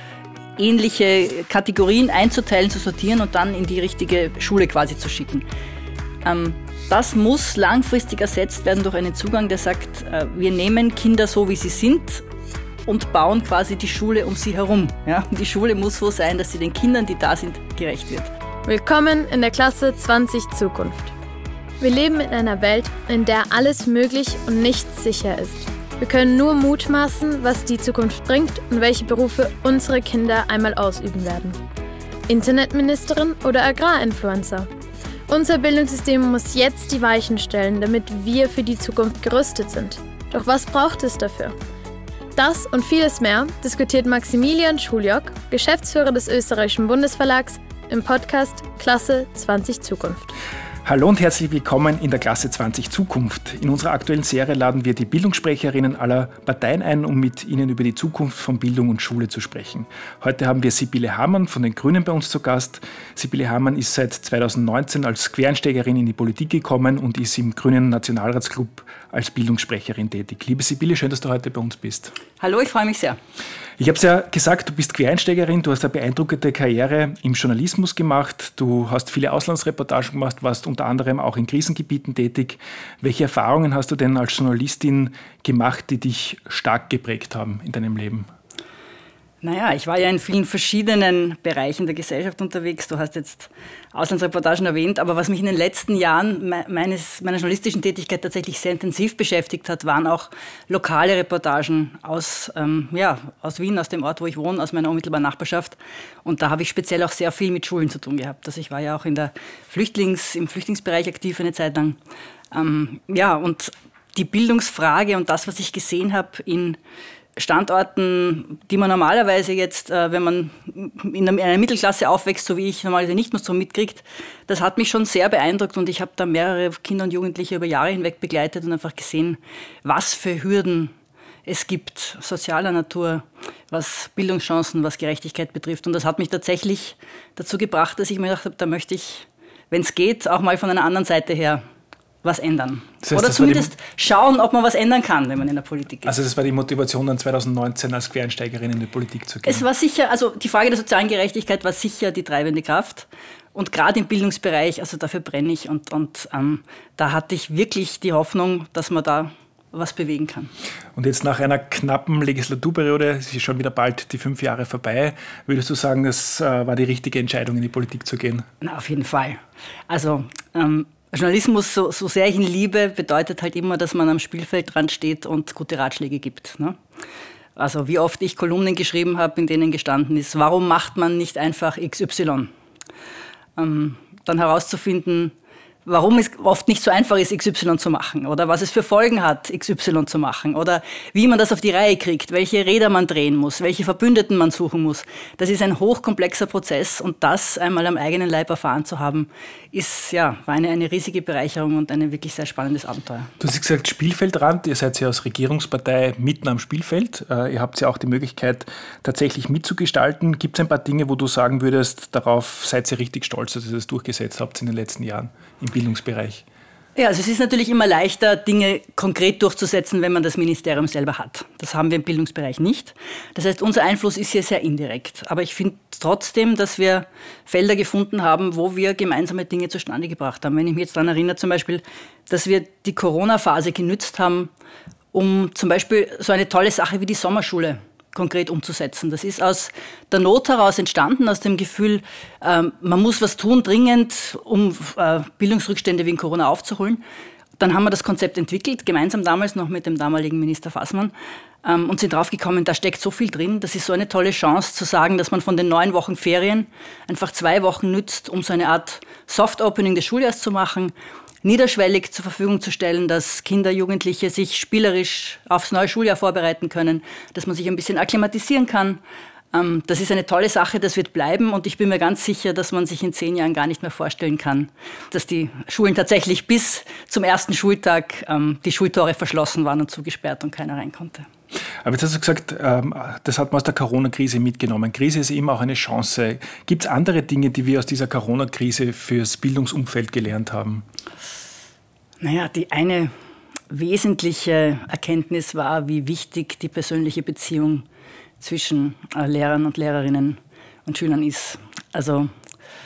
ähnliche Kategorien einzuteilen, zu sortieren und dann in die richtige Schule quasi zu schicken. Ähm, das muss langfristig ersetzt werden durch einen Zugang, der sagt, äh, wir nehmen Kinder so, wie sie sind und bauen quasi die Schule um sie herum. Ja? Die Schule muss so sein, dass sie den Kindern, die da sind, gerecht wird. Willkommen in der Klasse 20 Zukunft. Wir leben in einer Welt, in der alles möglich und nichts sicher ist. Wir können nur mutmaßen, was die Zukunft bringt und welche Berufe unsere Kinder einmal ausüben werden. Internetministerin oder Agrarinfluencer? Unser Bildungssystem muss jetzt die Weichen stellen, damit wir für die Zukunft gerüstet sind. Doch was braucht es dafür? Das und vieles mehr diskutiert Maximilian Schuljock, Geschäftsführer des österreichischen Bundesverlags, im Podcast Klasse 20 Zukunft. Hallo und herzlich willkommen in der Klasse 20 Zukunft. In unserer aktuellen Serie laden wir die Bildungssprecherinnen aller Parteien ein, um mit ihnen über die Zukunft von Bildung und Schule zu sprechen. Heute haben wir Sibylle Hamann von den Grünen bei uns zu Gast. Sibylle Hamann ist seit 2019 als Quereinsteigerin in die Politik gekommen und ist im Grünen Nationalratsclub als Bildungssprecherin tätig. Liebe Sibylle, schön, dass du heute bei uns bist. Hallo, ich freue mich sehr. Ich habe es ja gesagt, du bist Quereinsteigerin, du hast eine beeindruckende Karriere im Journalismus gemacht, du hast viele Auslandsreportagen gemacht, warst unter anderem auch in Krisengebieten tätig. Welche Erfahrungen hast du denn als Journalistin gemacht, die dich stark geprägt haben in deinem Leben? Naja, ich war ja in vielen verschiedenen Bereichen der Gesellschaft unterwegs. Du hast jetzt Auslandsreportagen erwähnt, aber was mich in den letzten Jahren meines, meiner journalistischen Tätigkeit tatsächlich sehr intensiv beschäftigt hat, waren auch lokale Reportagen aus, ähm, ja, aus Wien, aus dem Ort, wo ich wohne, aus meiner unmittelbaren Nachbarschaft. Und da habe ich speziell auch sehr viel mit Schulen zu tun gehabt. Also ich war ja auch in der Flüchtlings, im Flüchtlingsbereich aktiv eine Zeit lang. Ähm, ja, und die Bildungsfrage und das, was ich gesehen habe in Standorten, die man normalerweise jetzt, äh, wenn man in einer Mittelklasse aufwächst, so wie ich normalerweise nicht mehr so mitkriegt, das hat mich schon sehr beeindruckt und ich habe da mehrere Kinder und Jugendliche über Jahre hinweg begleitet und einfach gesehen, was für Hürden es gibt, sozialer Natur, was Bildungschancen, was Gerechtigkeit betrifft. Und das hat mich tatsächlich dazu gebracht, dass ich mir gedacht habe, da möchte ich, wenn es geht, auch mal von einer anderen Seite her was ändern. Das heißt, Oder zumindest schauen, ob man was ändern kann, wenn man in der Politik ist. Also das war die Motivation dann 2019 als Quereinsteigerin in die Politik zu gehen. Es war sicher, also die Frage der sozialen Gerechtigkeit war sicher die treibende Kraft. Und gerade im Bildungsbereich, also dafür brenne ich. Und, und ähm, da hatte ich wirklich die Hoffnung, dass man da was bewegen kann. Und jetzt nach einer knappen Legislaturperiode, es ist schon wieder bald die fünf Jahre vorbei, würdest du sagen, es äh, war die richtige Entscheidung, in die Politik zu gehen? Na, auf jeden Fall. Also ähm, Journalismus, so, so sehr ich ihn liebe, bedeutet halt immer, dass man am Spielfeld dran steht und gute Ratschläge gibt. Ne? Also wie oft ich Kolumnen geschrieben habe, in denen gestanden ist, warum macht man nicht einfach XY? Ähm, dann herauszufinden, warum es oft nicht so einfach ist, XY zu machen oder was es für Folgen hat, XY zu machen oder wie man das auf die Reihe kriegt, welche Räder man drehen muss, welche Verbündeten man suchen muss. Das ist ein hochkomplexer Prozess und das einmal am eigenen Leib erfahren zu haben, ist ja war eine, eine riesige Bereicherung und ein wirklich sehr spannendes Abenteuer. Du hast gesagt Spielfeldrand, ihr seid ja als Regierungspartei mitten am Spielfeld. Äh, ihr habt ja auch die Möglichkeit, tatsächlich mitzugestalten. Gibt es ein paar Dinge, wo du sagen würdest, darauf seid ihr richtig stolz, dass ihr das durchgesetzt habt in den letzten Jahren? Im Bildungsbereich? Ja, also es ist natürlich immer leichter, Dinge konkret durchzusetzen, wenn man das Ministerium selber hat. Das haben wir im Bildungsbereich nicht. Das heißt, unser Einfluss ist hier sehr indirekt. Aber ich finde trotzdem, dass wir Felder gefunden haben, wo wir gemeinsame Dinge zustande gebracht haben. Wenn ich mich jetzt daran erinnere, zum Beispiel, dass wir die Corona-Phase genützt haben, um zum Beispiel so eine tolle Sache wie die Sommerschule konkret umzusetzen. Das ist aus der Not heraus entstanden, aus dem Gefühl, ähm, man muss was tun dringend, um äh, Bildungsrückstände wegen Corona aufzuholen. Dann haben wir das Konzept entwickelt, gemeinsam damals noch mit dem damaligen Minister Fassmann ähm, und sind draufgekommen, da steckt so viel drin. Das ist so eine tolle Chance zu sagen, dass man von den neun Wochen Ferien einfach zwei Wochen nützt, um so eine Art Soft Opening des Schuljahres zu machen niederschwellig zur Verfügung zu stellen, dass Kinder, Jugendliche sich spielerisch aufs neue Schuljahr vorbereiten können, dass man sich ein bisschen akklimatisieren kann. Ähm, das ist eine tolle Sache, das wird bleiben und ich bin mir ganz sicher, dass man sich in zehn Jahren gar nicht mehr vorstellen kann, dass die Schulen tatsächlich bis zum ersten Schultag ähm, die Schultore verschlossen waren und zugesperrt und keiner rein konnte. Aber jetzt hast du gesagt, ähm, das hat man aus der Corona-Krise mitgenommen. Krise ist immer auch eine Chance. Gibt es andere Dinge, die wir aus dieser Corona-Krise fürs Bildungsumfeld gelernt haben? Naja, die eine wesentliche Erkenntnis war, wie wichtig die persönliche Beziehung zwischen äh, Lehrern und Lehrerinnen und Schülern ist. Also